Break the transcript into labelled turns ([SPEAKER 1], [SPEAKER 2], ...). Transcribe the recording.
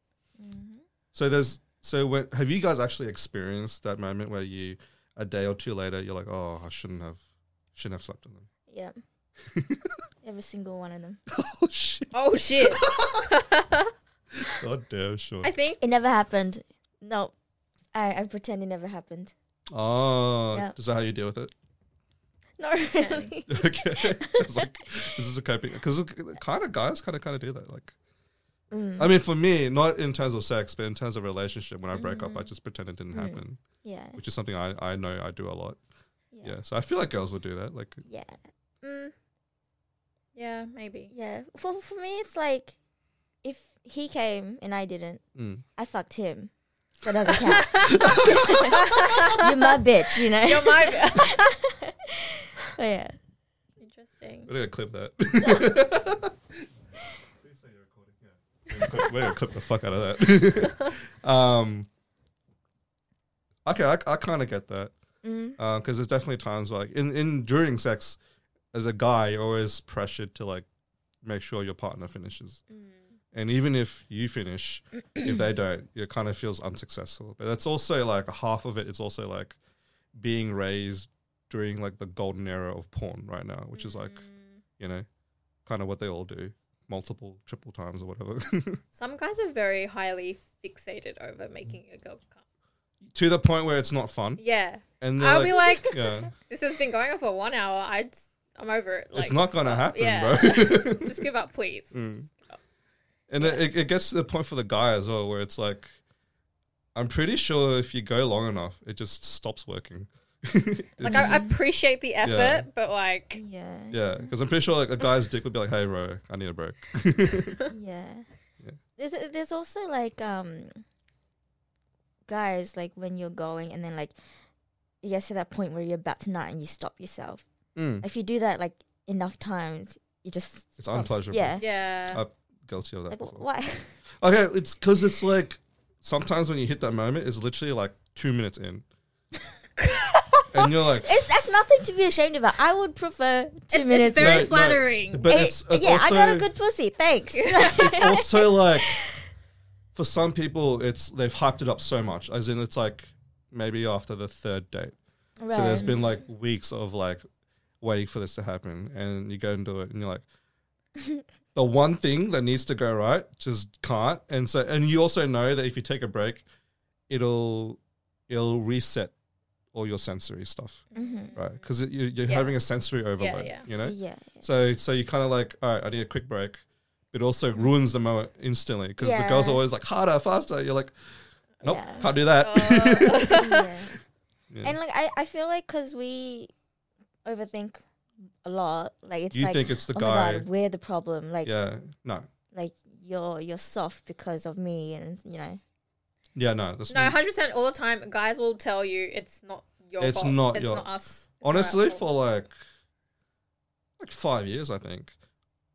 [SPEAKER 1] mm-hmm.
[SPEAKER 2] So there's, so when, have you guys actually experienced that moment where you, a day or two later, you're like, oh, I shouldn't have, shouldn't have slept with them.
[SPEAKER 1] yeah. Every single one of them.
[SPEAKER 2] Oh shit!
[SPEAKER 3] Oh shit!
[SPEAKER 2] God damn sure.
[SPEAKER 3] I think
[SPEAKER 1] It never happened. No, I, I pretend it never happened.
[SPEAKER 2] Oh,
[SPEAKER 1] Yeah.
[SPEAKER 2] is that how you deal with it?
[SPEAKER 1] Not really.
[SPEAKER 2] Okay, it's like this is a coping because kind of guys kind of kind of do that. Like,
[SPEAKER 1] Mm,
[SPEAKER 2] I mean, for me, not in terms of sex, but in terms of relationship, when I break up, I just pretend it didn't
[SPEAKER 1] Mm.
[SPEAKER 2] happen,
[SPEAKER 1] yeah,
[SPEAKER 2] which is something I, I know I do a lot. Yeah.
[SPEAKER 1] yeah,
[SPEAKER 2] So I feel like girls would do that. Like,
[SPEAKER 1] yeah,
[SPEAKER 3] mm, yeah, maybe.
[SPEAKER 1] yeah. For for me, it's like if he came and I didn't,
[SPEAKER 2] mm.
[SPEAKER 1] I fucked him. So it doesn't count. You're my bitch, you know.
[SPEAKER 3] You're my
[SPEAKER 1] But yeah.
[SPEAKER 3] Interesting.
[SPEAKER 2] we're going to clip that. Please say you're recording, yeah. We're gonna clip- We're going to clip the fuck out of that. um, okay, I, I kind of get that.
[SPEAKER 1] Mm.
[SPEAKER 2] because there's definitely times where, like in, in during sex as a guy you're always pressured to like make sure your partner finishes
[SPEAKER 3] Mm,
[SPEAKER 2] and even if you finish if they don't it kind of feels unsuccessful but that's also like half of it is also like being raised during like the golden era of porn right now which is like
[SPEAKER 3] mm.
[SPEAKER 2] you know kind of what they all do multiple triple times or whatever
[SPEAKER 3] Some guys are very highly fixated over making a girl come.
[SPEAKER 2] to the point where it's not fun
[SPEAKER 3] Yeah.
[SPEAKER 2] and they're
[SPEAKER 3] I'll be like,
[SPEAKER 2] yeah
[SPEAKER 3] this has been going on for one hour. I just, I'm over it.
[SPEAKER 2] it's not gonna
[SPEAKER 3] stop.
[SPEAKER 2] happen
[SPEAKER 3] Yeah.
[SPEAKER 2] bro
[SPEAKER 3] just give up, please.
[SPEAKER 2] Mm.
[SPEAKER 3] Just give up.
[SPEAKER 2] And it it, it gets to the point for the guy as well where it's like, I'm pretty sure if you go long enough, it just stops working. It
[SPEAKER 3] Like,
[SPEAKER 2] just-
[SPEAKER 3] I appreciate the effort,
[SPEAKER 2] Yeah.
[SPEAKER 3] but like,
[SPEAKER 1] Yeah.
[SPEAKER 2] yeah, because I'm pretty sure like a guy's dick would be like, "Hey, bro, I need a break."
[SPEAKER 1] yeah.
[SPEAKER 2] Yeah.
[SPEAKER 1] There's, uh, there's also like um guys like when you're going and then like you get to that point where you're about to nut and you stop yourself.
[SPEAKER 2] Mm,
[SPEAKER 1] If you do that like enough times, you just
[SPEAKER 2] It's
[SPEAKER 1] stops.
[SPEAKER 2] unpleasurable.
[SPEAKER 1] Yeah.
[SPEAKER 2] Oh,
[SPEAKER 3] yeah.
[SPEAKER 2] guilty of that.
[SPEAKER 1] Like wh-
[SPEAKER 2] before.
[SPEAKER 1] why?
[SPEAKER 2] Okay, it's because it's like sometimes when you hit that moment, it's literally like two minutes in, and you're like,
[SPEAKER 1] it's that's nothing to be ashamed about. I would prefer two
[SPEAKER 3] It's, it's
[SPEAKER 1] minutes.
[SPEAKER 2] No,
[SPEAKER 3] very
[SPEAKER 2] no.
[SPEAKER 3] flattering.
[SPEAKER 2] but
[SPEAKER 1] It-
[SPEAKER 2] it's, it's
[SPEAKER 1] yeah,
[SPEAKER 2] also
[SPEAKER 1] I got a good pussy. Thanks.
[SPEAKER 2] it's also like for some people it's they've hyped it up so much as in it's like maybe after the third date so there's been like weeks of like waiting for this to happen and you go and do it and you're like the one thing that needs to go right just can't and so and you also know that if you take a break it'll it'll reset all your sensory stuff
[SPEAKER 1] Mhm.
[SPEAKER 3] Mm-hmm.
[SPEAKER 2] right because you, you're
[SPEAKER 3] Yeah.
[SPEAKER 2] having a sensory overload
[SPEAKER 3] yeah.
[SPEAKER 2] you know
[SPEAKER 1] Yeah.
[SPEAKER 2] so so you kind of like, all right, I need a quick break. It also ruins the moment instantly because the
[SPEAKER 1] Yeah.
[SPEAKER 2] girls are always like harder, faster. You're like, nope,
[SPEAKER 1] Yeah.
[SPEAKER 2] can't do
[SPEAKER 3] Oh.
[SPEAKER 2] that.
[SPEAKER 1] yeah.
[SPEAKER 2] Yeah.
[SPEAKER 1] And like I, I feel like because we overthink a lot. Like it's
[SPEAKER 2] you
[SPEAKER 1] like
[SPEAKER 2] think it's the
[SPEAKER 1] oh
[SPEAKER 2] guy?
[SPEAKER 1] my god, we're the problem. Like
[SPEAKER 2] yeah, no,
[SPEAKER 1] like you're you're soft because of me, and you know.
[SPEAKER 2] yeah, no. That's
[SPEAKER 3] no, 100% all the time, guys will tell you it's not your
[SPEAKER 2] It's
[SPEAKER 3] fault.
[SPEAKER 2] not
[SPEAKER 3] it's
[SPEAKER 2] your-
[SPEAKER 3] not us. It's not our
[SPEAKER 2] honestly
[SPEAKER 3] fault.
[SPEAKER 2] for like like five years, I think.